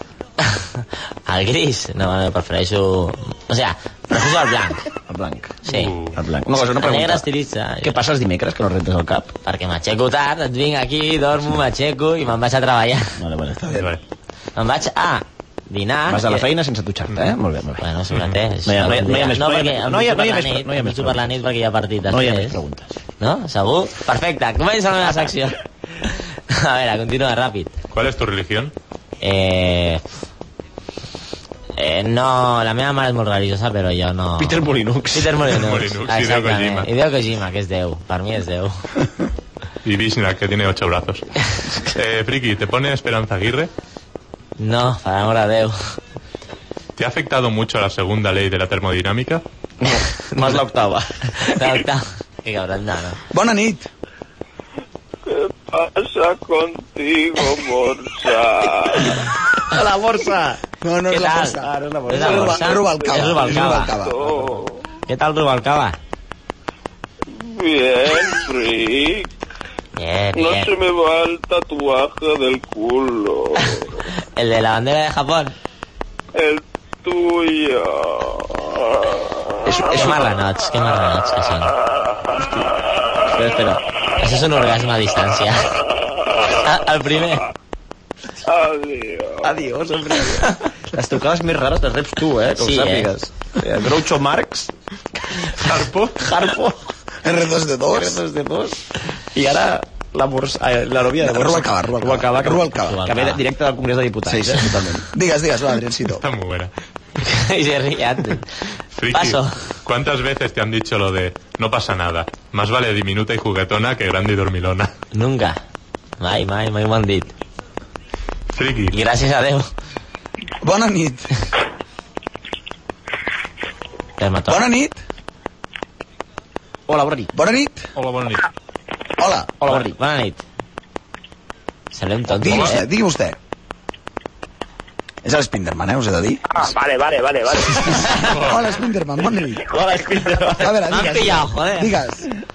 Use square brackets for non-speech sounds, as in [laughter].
El gris, no, no prefereixo... O sea, prefereixo el blanc, El blanc. sí. Uh. El blanc. Una cosa, una el negre pregunta. estilitza. Què passa els dimecres que no rentes el cap? Perquè m'aixeco tard, et vinc aquí, dormo, m'aixeco i me'n vaig a treballar. Vale, vale, està bé. Vale. Me'n vaig a dinar... Vas a la que- feina sense dutxar-te, eh? Molt bé, molt bé. Bueno, sobretot. No hi ha- no hi ha- no hi ha més- no, no hi ha- perquè em no hi ha- no hi ha més- no dutxo per la nit, hi ha em més dutxo per la nit perquè hi ha No partit hi ha després. més preguntes. No? Segur? Perfecte, comença la meva secció. A veure, continua ràpid. ¿Cuál es tu religión? Eh... Eh, no, la meva mare és molt religiosa, però jo no... Peter Molinux. Peter Molinux. Molinux, Hideo exactament. Kojima. Hideo Kojima, que és Déu. Per mi és Déu. Y Vishnu, que tiene ocho brazos. Eh, Friki, ¿te pone Esperanza Aguirre? No, per amor a Déu. ¿Te ha afectado mucho la segunda ley de la termodinámica? Mas l'octava. Doctor. Que cabron, no, no. Bona nit. pasa contigo, Morsa? A la borsa! No, no Què és la tal? força. Ah, no és És la borsa. la borsa. borsa. És Rubalcaba. És Rubalcaba. Què tal, Rubalcaba? Bien, Rick. Bien, No bien. se me va el tatuaje del culo. El de la bandera de Japón. El tuyo. Que marranots, que marranots que són. [laughs] Espera, espera. Això és un orgasme a distància. Ah, el primer. [laughs] Adiós. Adiós, hombre. Les trucades més rares les reps tu, eh? Que Sí, ho eh? sàpigues. Eh? Groucho [laughs] Marx. Harpo. Harpo. R2D2. Dos de dos. I ara la borsa... Eh, la novia de borsa. Rubalcaba, Rubalcaba. Rubalcaba. que- Rubalcaba. Que ve directe del Congrés de Diputats. Sí, sí, Eh? totalment. Digues, digues, va, Adriancito. Está muy buena. I Jerry Anthony. Friki, Paso. ¿cuántas veces te han dicho lo de no pasa nada? Más vale diminuta y juguetona que grande y dormilona. Nunca. Mai, mai, mai m'ho han dit. I Friki, gràcies a Déu. Bona nit. Dermatòleg. Bona nit. Hola, bona nit. Bona nit. hola, bona nit. Hola. Hola, bona nit. Bona nit. Serem tontos, Digui vostè, eh? digui vostè. És el Spinderman, eh, us he de dir. Ah, vale, vale, vale, [laughs] vale. [laughs] Hola, Spinderman, bona nit. Hola, Spinderman. A veure, M'han digues, pillat, eh? joder. digues,